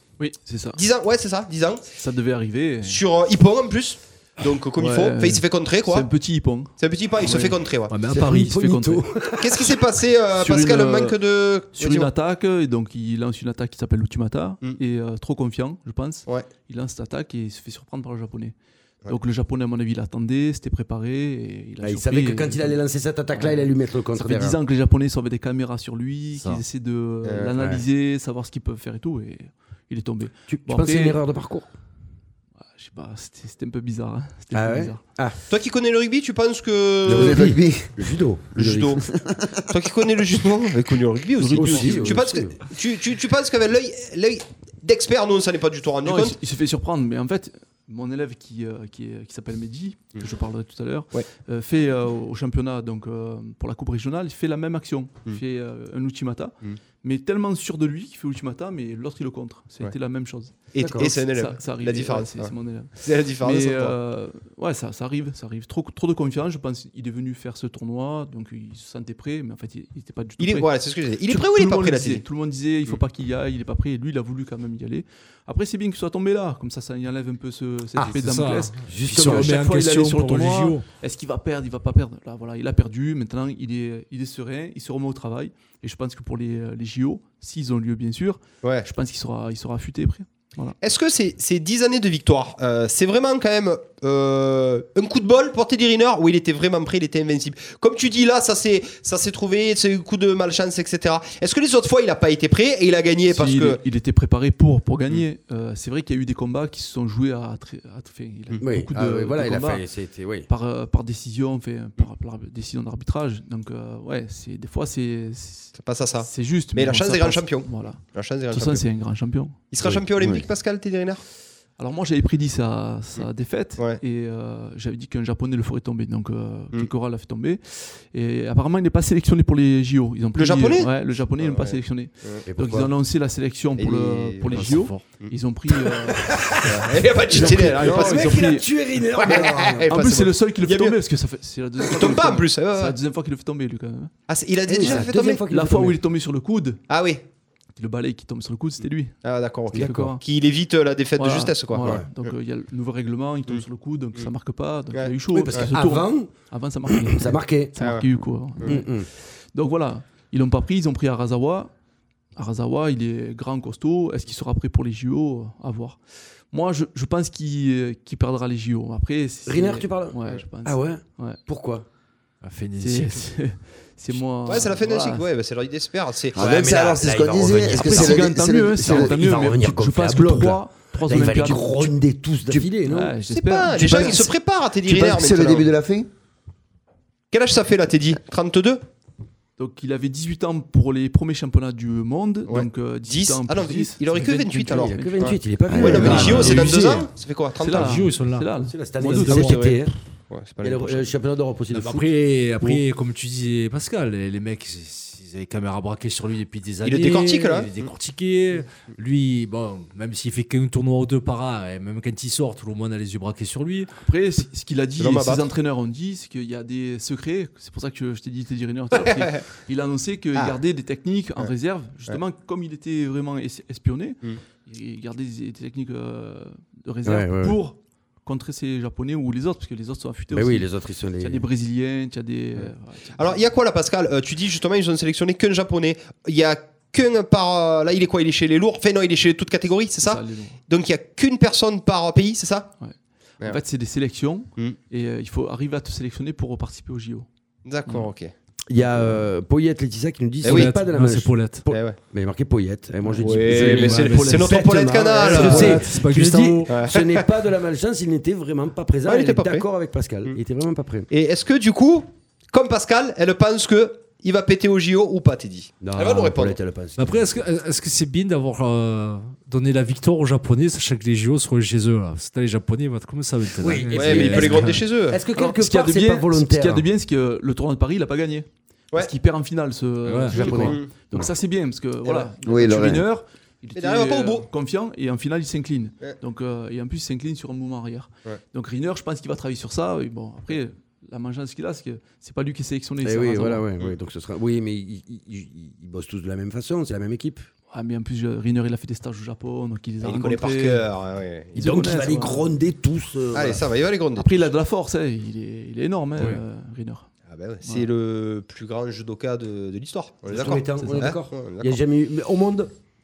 Oui, c'est ça. 10 ans, ouais, c'est ça, 10 ans. Ça devait arriver. Sur euh, Hippon en plus. Donc, euh, comme il Ouais. faut. Enfin, il se fait contrer, C'est quoi. un petit hippon. C'est un petit pas, il se fait contrer, ouais. Ouais, mais à Ah, Paris, il se fait Incognito. contrer. Qu'est-ce qui s'est passé, euh, Sur Pascal une, euh, Manque de. Sur Ouais, une dis-moi. attaque, et donc il lance une attaque qui s'appelle l'Utimata, Mm. et euh, trop confiant, je pense. Ouais. Il lance cette attaque et il se fait surprendre par le japonais. Ouais. Donc le japonais, à mon avis, l'attendait, c'était préparé. Et il a Ah, il surpris savait que et- quand il allait lancer cette attaque-là, Ouais. il allait lui mettre le contre Ça fait 10 ans que les japonais sont avec des caméras sur lui, Ça. qu'ils essaient de euh, Euh, l'analyser, savoir ce qu'ils peuvent faire et tout, et il est tombé. Tu, tu Bon, penses que c'est après- une erreur de parcours Ah, Je sais pas, c'était c'était un peu bizarre. hein. C'était Ah un peu ouais bizarre. Toi qui connais le rugby, tu penses que. Vous avez pas aimé Le judo. Le judo. Toi qui connais le judo, j'ai connu le rugby aussi. Aussi, tu, aussi, penses que, aussi. tu, tu, tu penses qu'avec l'œil, l'œil d'expert, nous, on s'en est pas du tout rendu Non, il, compte s- il se fait surprendre, mais en fait, mon élève qui, euh, qui, est- qui s'appelle Mehdi, que je parlerai tout à l'heure, Mm. Ouais. euh, fait euh, au championnat, donc euh, pour la Coupe régionale, il fait la même action. Il fait euh, un ultimata, Mm. mais tellement sûr de lui qu'il fait ultimata, mais l'autre il le contre. C'était la même chose. Et, d'accord. et c'est un élève. Ça- ça arrive, la différence, ouais, c'est ouais. c'est mon élève. C'est la différence. Mais, entre- euh, ouais, ça, ça arrive, ça arrive. Trop, trop de confiance, je pense. Il est venu faire ce tournoi, donc il se sentait prêt, mais en fait, il n'était pas du tout il est, prêt. voilà, c'est ce que j'ai dit. Il est Tout- prêt ou tout il est le pas monde prêt le la disait. télé Mm. Tout le monde disait il faut pas qu'il y aille, il est pas prêt. Lui, il a voulu quand même y aller. Après, c'est bien qu'il soit tombé là, comme ça, ça y enlève un peu ce, Ah, cette épée de Ah, Damoclès. Juste Comme à remet chaque en fois, il allait question sur le pour le tournoi. JO. Est-ce qu'il va perdre Il va pas perdre. Là, voilà, il a perdu. Maintenant, il est, il est serein, il se remet au travail. Et je pense que pour les, les JO, s'ils ont lieu, bien sûr, Ouais. je pense qu'il sera, il sera affûté après. Est-ce que ces, ces 10 années de victoire, euh, c'est vraiment quand même euh, un coup de bol pour Teddy Riner où il était vraiment prêt, il était invincible Comme tu dis là, ça s'est ça s'est trouvé, c'est un coup de malchance, etc. Est-ce que les autres fois, il a pas été prêt et il a gagné Si, parce il, que. Mm. il était préparé pour, pour gagner. Euh, c'est vrai qu'il y a eu des combats qui se sont joués à. très- à très- il a eu Oui, beaucoup de, ah oui, voilà, de il a combats. fait. C'était, oui. par, euh, par décision, fait, par, par décision d'arbitrage. Donc, euh, ouais, c'est, des fois, c'est, c'est, Ça passe à ça. c'est juste. Mais la chance ça des grands passe. champions. Voilà. La chance est De un toute façon, champion. c'est un grand champion. Il sera Oui. champion olympique, Oui. Pascal Teddy Riner Alors, moi, j'avais prédit sa, sa défaite Mm. Ouais. et euh, j'avais dit qu'un japonais le ferait tomber. Donc, euh, Mm. Kikora l'a fait tomber. Et apparemment, il n'est pas sélectionné pour les JO. Ils ont plus dit- Japonais Ouais, le japonais Ah, n'est pas ouais. sélectionné. Et Donc, ils pourquoi ont annoncé la sélection Et pour, les- le, pour les Ah, JO. fort. Ils ont pris. euh, Il a pas de cheaté, là, il Non, passe- ils Le ont mec, il a pris- tué Riner. alors. Eh, En passe- plus, c'est le seul qui le Il y a fait tomber mieux. parce que ça fait, c'est la deuxième fois. Il qu'il tombe le pas en tombe. plus. ouais, ouais, C'est la ouais. deuxième fois qu'il le fait tomber, lui, quand même. hein. Ah, c'est- il a Oui, c'est déjà la fait tomber deuxième fois qu'il La le fois fait où il est tombé sur le coude, Ah oui. le balai qui tombe sur le coude, c'était lui. Ah d'accord. ok. C'était Kikora. Qu'il évite euh, la défaite Voilà, de justesse quoi. voilà. Ouais. Mm. Donc euh, il y a le nouveau règlement, il tombe sur le coude, donc ça marque pas, donc Ouais. il y a eu chaud. Oui, parce qu'il se tourne. qu'avant, avant ça marquait. ça marquait. Ah Ça marquait eu quoi. Mm, mm. Donc voilà, ils l'ont pas pris, ils ont pris Arazawa. Arazawa, il est grand, costaud. Est-ce qu'il sera prêt pour les JO À voir. Moi, je, je pense qu'il euh, qu'il perdra les JO. Après, c'est- Riner, tu parles Ouais, je pense. Ah ouais Ouais. Pourquoi A fait C'est- c'est- C'est moi. Ouais, c'est la fin d'un Voilà. cycle. Ouais, bah, c'est leur idée espère. C'est. Ah, même mais ça, là- alors, c'est là, ce il va qu'on disait. revenir. Est-ce que Après, c'est s'il le- gagne, tant c'est le- mieux. hein, c'est s'il le- gagne, tant il va mieux, mais revenir tu- comme Je fait à pense bloc, là. 3 Là, Il va les gronder tous d'affilée, non Ouais, C'est j'espère. pas. Tu Les gens penses- ils se préparent à Teddy Tu Riner. penses que c'est le maintenant. début de la fin Quel âge ça fait là, Teddy 32 Donc il avait 18 ans pour les premiers championnats du monde. Ouais. Donc euh, 18 10. ans Ah pour non, 10. il aurait que 28 alors. Il a que 28, il est pas vieux. Ouais, non, mais Ah, les JO, c'est il est dans 2 usé. ans Ça fait quoi 30 C'est là. ans Ah. Les JO, ils sont là. C'est là. C'est la cette année, Mois d'août, c'est cet d'abord, été, hein. Ouais, c'est pas Il y l'année a le prochaine. le championnat d'Europe aussi de Non, mais foot. Bah, après, après comme tu disais, Pascal, les, les mecs, ils, ils avaient caméra braquée sur lui depuis des années. le décortique, là. Il le décortiquait. Lui, bon, même s'il fait qu'un tournoi ou deux par an, et même quand il sort, tout le monde a les yeux braqués sur lui. Après, c- ce qu'il a dit, C'est l'homme à et ses battre. entraîneurs ont dit, c'est qu'il y a des secrets. C'est pour ça que je, je t'ai dit Teddy Riner. tout à l'heure, parce que Il a annoncé qu'il Ah. gardait des techniques en réserve, justement, comme il était vraiment es- espionné, Hmm. il gardait des, des techniques euh, de réserve Ouais, ouais, ouais. pour contrer ces Japonais ou les autres, parce que les autres sont affûtés Mais aussi. oui, les autres, ils sont Tu les. as des Brésiliens, tu as des. euh, ouais, t'as- Alors, il y a quoi là, Pascal Euh, Tu dis justement, ils ont sélectionné qu'un japonais. Il y a qu'un par. euh, Là, il est quoi Il est chez les lourds Enfin, non, il est chez toutes catégories, c'est ça les noms. Donc, il y a qu'une personne par pays, c'est ça En fait, c'est des sélections Hmm. et euh, il faut arriver à te sélectionner pour participer aux JO. D'accord, ok. Il y a euh, Poyette Laetitia qui nous dit Eh c'est oui. pas de la Non, même c'est Paulette. Eh ouais. Mais il y a marqué Poyette. Et moi, j'ai dit. Ouais, mais c'est- hein. ouais, mais c'est c'est notre Paulette Canal. Parce que Ouais. c'est- C'est pas Je juste dis, un mot. ce n'est pas de la malchance, il n'était vraiment pas présent. Ouais, il il était était pas prêt. d'accord avec Pascal. Il était vraiment pas prêt. Et est-ce que du coup, comme Pascal, elle pense que il va péter au JO ou pas, Teddy Elle va nous répondre. Paulette, elle a pas- Mais Après, est-ce que est-ce que c'est bien d'avoir euh, donné la victoire aux Japonais, sachant que les JO seront chez eux là C'est les Japonais, ils vont être comme ça maintenant. Oui, et Ouais, mais il peut les gronder chez eux. Est-ce que Alors, quelque ce qu'il y a part, de c'est bien, pas ce qu'il y a volontaire de bien, c'est que le tournoi de Paris, il n'a pas gagné. Parce qu'il perd en finale, ce Ouais. ce japonais. Mm. Donc ça, c'est bien, parce que Eh voilà, Oui, il il a aurait. une heure, il Mais était derrière, il va pas au euh, bout. confiant, et en finale, il s'incline. Ouais. Donc, euh, et en plus, il s'incline sur un mouvement arrière. Ouais. Donc Riner, je pense qu'il va travailler sur ça. Et bon, après, la manchance qu'il a, c'est que c'est pas lui qui est sélectionné. Eh c'est oui, Razawa. voilà, ouais, ouais, donc ce sera... oui, mais ils, ils- ils- ils bossent tous de la même façon, c'est la même équipe. Ah, mais en plus, euh, Riner, il a fait des stages au Japon, donc il les a Il les connaît par rencontrés. cœur. ouais, ouais. Ils se donc il connaissent, va les voilà. gronder tous. euh, Allez, voilà. ça va, il va les gronder. Après, il a de la force, hein, il, est, il est énorme, hein, euh, Riner. Ah bah ouais, C'est le plus grand judoka de, de l'histoire. On est d'accord Étant, on est Hein d'accord. Ouais, on est Il n'y a d'accord. jamais eu. mais Au monde